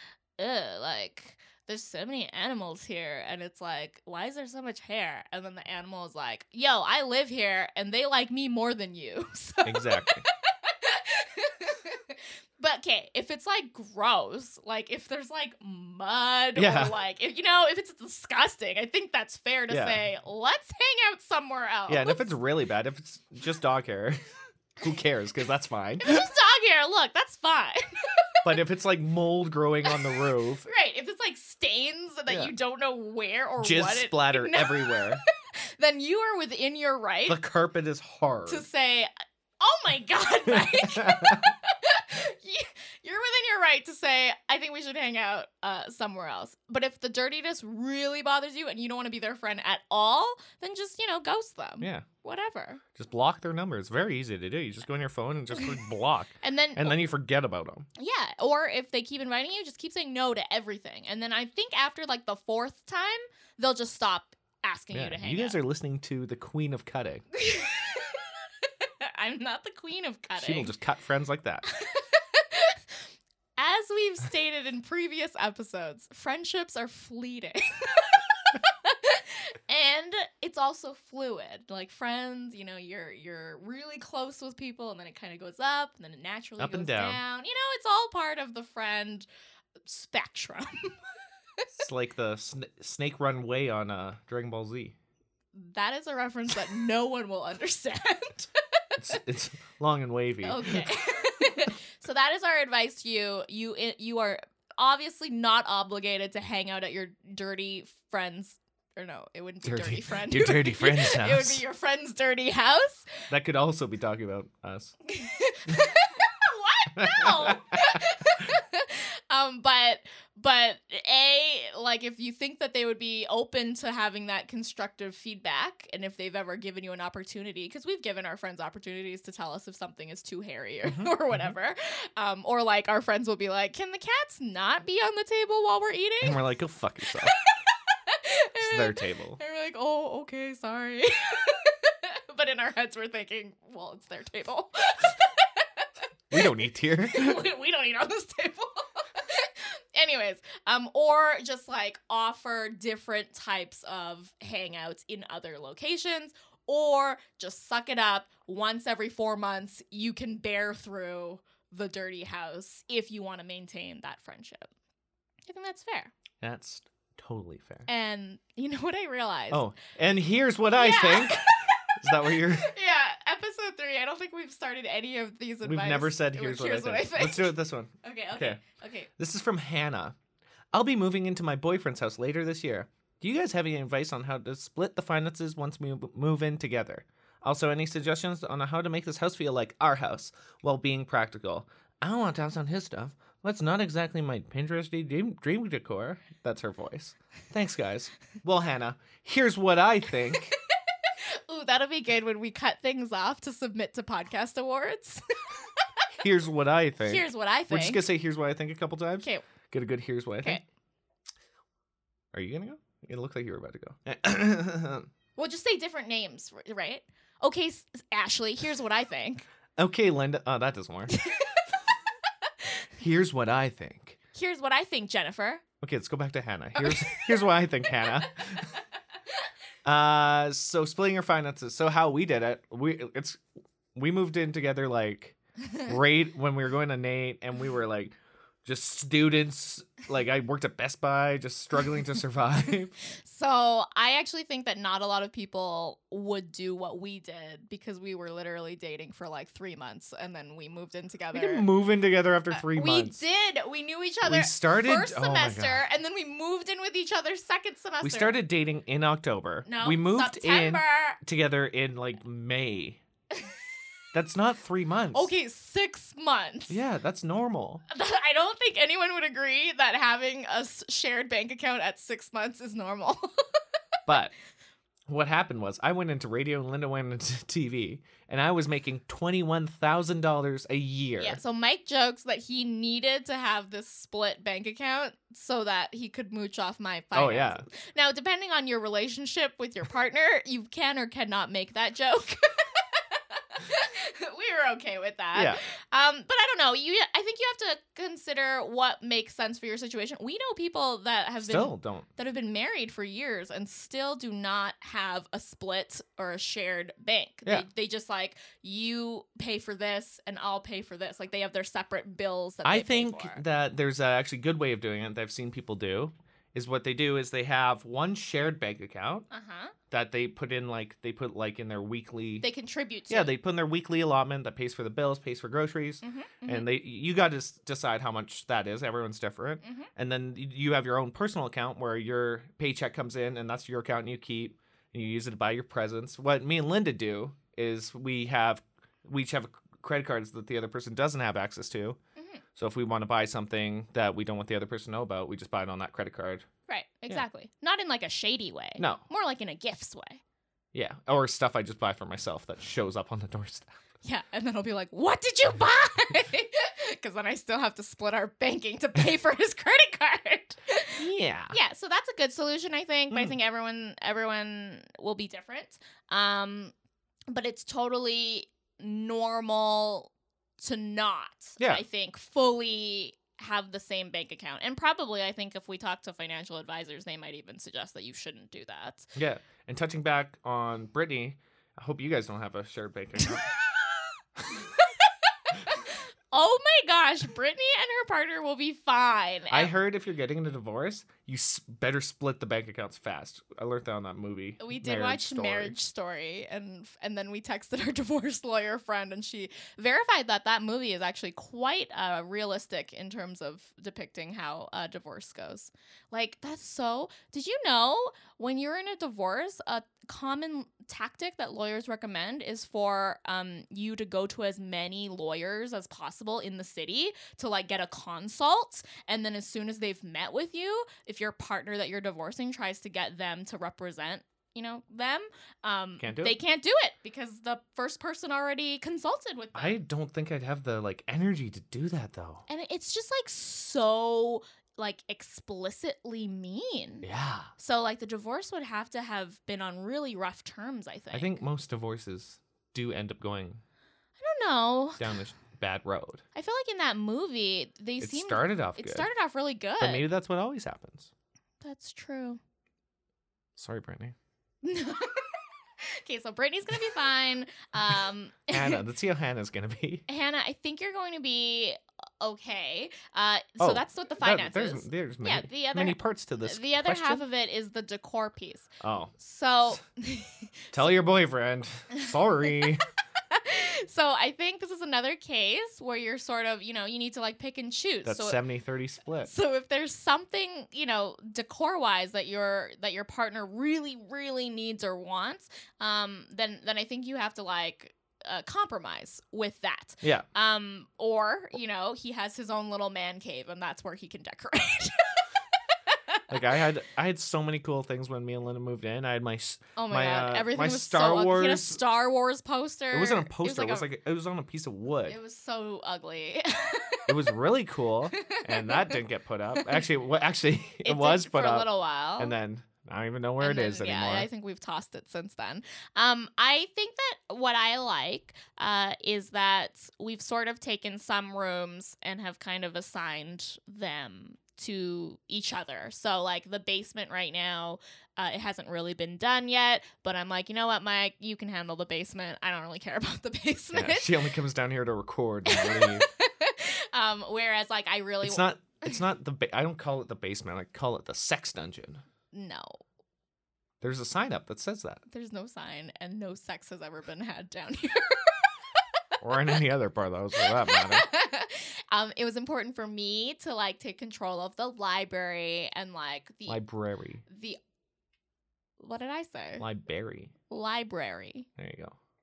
ugh, like, there's so many animals here. And it's like, why is there so much hair? And then the animal is like, yo, I live here and they like me more than you. So exactly. but okay, if it's like gross, like if there's like mud Yeah. or like if you know if it's disgusting, I think that's fair to Yeah. say let's hang out somewhere else. Yeah. And if it's really bad, if it's just dog hair, who cares? Because that's fine. If it's just dog hair, look, that's fine. But if it's like mold growing on the roof, right? If it's like stains that Yeah. you don't know where or jizz what, it, splatter No. everywhere, then you are within your right the carpet is hard. to say, "Oh my god, Mike, you, You're within your right to say, I think we should hang out uh, somewhere else. But if the dirtiness really bothers you and you don't want to be their friend at all, then just, you know, ghost them. Yeah. Whatever. Just block their number. It's very easy to do. You just go on your phone and just click block. And then, And then you forget about them. yeah. Or if they keep inviting you, just keep saying no to everything. And then I think after like the fourth time, they'll just stop asking you to hang you guys out. are listening to the queen of cutting. I'm not the queen of cutting. She will just cut friends like that. As we've stated in previous episodes, friendships are fleeting. and it's also fluid. Like friends, you know, you're you're really close with people and then it kind of goes up and then it naturally Up goes and down. You know, it's all part of the friend spectrum. It's like the sn- snake run way on uh, Dragon Ball Z. that is a reference that no one will understand. It's, it's long and wavy. okay. so that is our advice to you. You you are obviously not obligated to hang out at your dirty friends or no, it wouldn't be dirty, Dirty- friend. your dirty friend's It would house. be your friend's dirty house. That could also be talking about us. what? No. um, but but a like if you think that they would be open to having that constructive feedback, and if they've ever given you an opportunity, because we've given our friends opportunities to tell us if something is too hairy or, Mhm, or mhm. whatever, um, or like our friends will be like, "Can the cats not be on the table while we're And eating?" we're like, go fuck yourself. It's their table. And we're like, oh, okay, sorry. but in our heads, we're thinking, well, it's their table. We don't eat here. we we don't eat on this table. Anyways, um, or just like offer different types of hangouts in other locations, or just suck it up. Once every four months, you can bear through the dirty house if you want to maintain that friendship. I think that's fair. That's totally fair. And you know what I realized? Oh, and here's what I Yeah. think. Is that what you're? Yeah, episode three. I don't think we've started any of these. We've advice- never said here's, with what, I think. Let's do it this one. Okay, okay, okay. This is from Hannah. I'll be moving into my boyfriend's house later this year. Do you guys have any advice on how to split the finances once we move in together? Also, any suggestions on how to make this house feel like our house while being practical? I don't want to house on his stuff. That's not exactly my Pinteresty dream, dream decor. That's her voice. Thanks, guys. Well, Hannah, here's what I think. Ooh, that'll be good when we cut things off to submit to podcast awards. Here's what I think. Here's what I We're just think. gonna say here's what I think a couple times. 'Kay. Get a good here's what I think. 'Kay. Are you gonna go? It looked like you were about to go. We'll just say different names, r- right? Okay, S- Ashley. Here's what I think. okay, Linda. Oh, that doesn't work. here's what I think. Here's what I think, Jennifer. Okay, let's go back to Hannah. Here's here's what I think, Hannah. Uh, so splitting your finances. So how we did it, we it's we moved in together like Mm. right when we were going to Nate, and we were like just students. Like I worked at Best Buy, just struggling to survive. So I actually think that not a lot of people would do what we did because we were literally dating for like three months and then we moved in together. We didn't move in together after Uh, three we months. did. We knew each other We started first oh my semester, God. and then we moved in with each other second semester. We started dating in October. No, we moved September. in together in like May. that's not three months. Okay, six months. Yeah, that's normal. I don't think anyone would agree that having a s- shared bank account at six months is normal. But what happened was I went into radio and Linda went into TV, and I was making twenty one thousand dollars a year. Yeah, so Mike jokes that he needed to have this split bank account so that he could mooch off my Oh finances. yeah, Now, depending on your relationship with your partner, you can or cannot make that joke. we were okay with that. yeah. Um, but I don't know. You, I think you have to consider what makes sense for your situation. We know people that have been Still don't. that have been married for years and still do not have a split or a shared bank. Yeah. They, they just like you pay for this and I'll pay for this. Like they have their separate bills that I they pay think for. that there's a actually good way of doing it that I've seen people do. Is what they do is they have one shared bank account uh-huh. that they put in like they put like in their weekly They contribute to yeah they put in their weekly allotment that pays for the bills pays for groceries Mhm, and they you got to s- decide how much that is everyone's different Mhm. and then y- you have your own personal account where your paycheck comes in and that's your account and you keep and you use it to buy your presents what me and linda do is we have we each have credit cards that the other person doesn't have access to Mhm. So if we want to buy something that we don't want the other person to know about, we just buy it on that credit card. Right. Exactly. Not in like a shady way. No. More like in a gifts way. Yeah. Or stuff I just buy for myself that shows up on the doorstep. Yeah, and then I'll be like, "What did you buy?" Because then I still have to split our banking to pay for his credit card. Yeah. yeah, so that's a good solution, I think. But I Mm. think everyone everyone will be different. Um, but it's totally normal to not. Yeah. I think fully have the same bank account, and probably I think if we talk to financial advisors, they might even suggest that you shouldn't do that. Yeah. And touching back on Brittany, I hope you guys don't have a shared bank account. Oh my gosh, Brittany and her partner will be fine. I And heard if you're getting a divorce, you s- better split the bank accounts fast. I learned that on that movie. we did Marriage watch Story. Marriage Story, and and then we texted our divorce lawyer friend, and she verified that that movie is actually quite uh, realistic in terms of depicting how uh, divorce goes. Like that's so. Did you know when you're in a divorce, uh, a common tactic that lawyers recommend is for um, you to go to as many lawyers as possible in the city to like get a consult and then as soon as they've met with you if your partner that you're divorcing tries to get them to represent you know them um Can't do they it. can't do it because the first person already consulted with them I don't think I'd have the like energy to do that though. and it's just like so like explicitly mean Yeah. so like the divorce would have to have been on really rough terms i think I think most divorces do end up going i don't know down this bad road. i feel like in that movie they It seemed started off it good. started off really good But maybe that's what always happens. that's true Sorry, Brittany. okay, so Brittany's gonna be fine. Um, Hannah, that's how Hannah's gonna be. Hannah, I think you're going to be okay. Uh, so Oh, that's what the That- finances. there's there's many, yeah, the other many parts to this. the other half question. of it is the decor piece. Oh, So tell your boyfriend. Sorry. so I think this is another case where you're sort of you know you need to like pick and choose. That's so 70 30 split. So if there's something, you know, decor wise that your that your partner really, really needs or wants, um, then then I think you have to like uh, compromise with that. Yeah. Um, or you know, he has his own little man cave, and that's where he can decorate. Like I had I had so many cool things when me and Linda moved in. I had my s- oh My, my, god, uh, everything my was Star so ugly. He had a Wars- Star Wars poster. it wasn't a poster. it It was like, was like it was on a piece of wood. a- it was so ugly. It was really cool, and that didn't get put up. Actually, what actually it, did was put for up, a little while, and then I don't even know where And it then, is anymore. Yeah, I think we've tossed it since then. Um, I think that what I like uh, is that we've sort of taken some rooms and have kind of assigned them to each other. So like the basement right now, uh, it hasn't really been done yet. But I'm like, you know what, Mike, you can handle the basement. I don't really care about the Yeah, basement. she only comes down here to record. And leave. um, whereas like I really it's not. It's not the. Ba- I don't call it the basement. I call it the sex dungeon. no. There's a sign up that says that, There's no sign and no sex has ever been had down here. or in any other part of the house for that matter. um, it was important for me to like take control of the library and like the Library, the what did I say? library. library. There you go.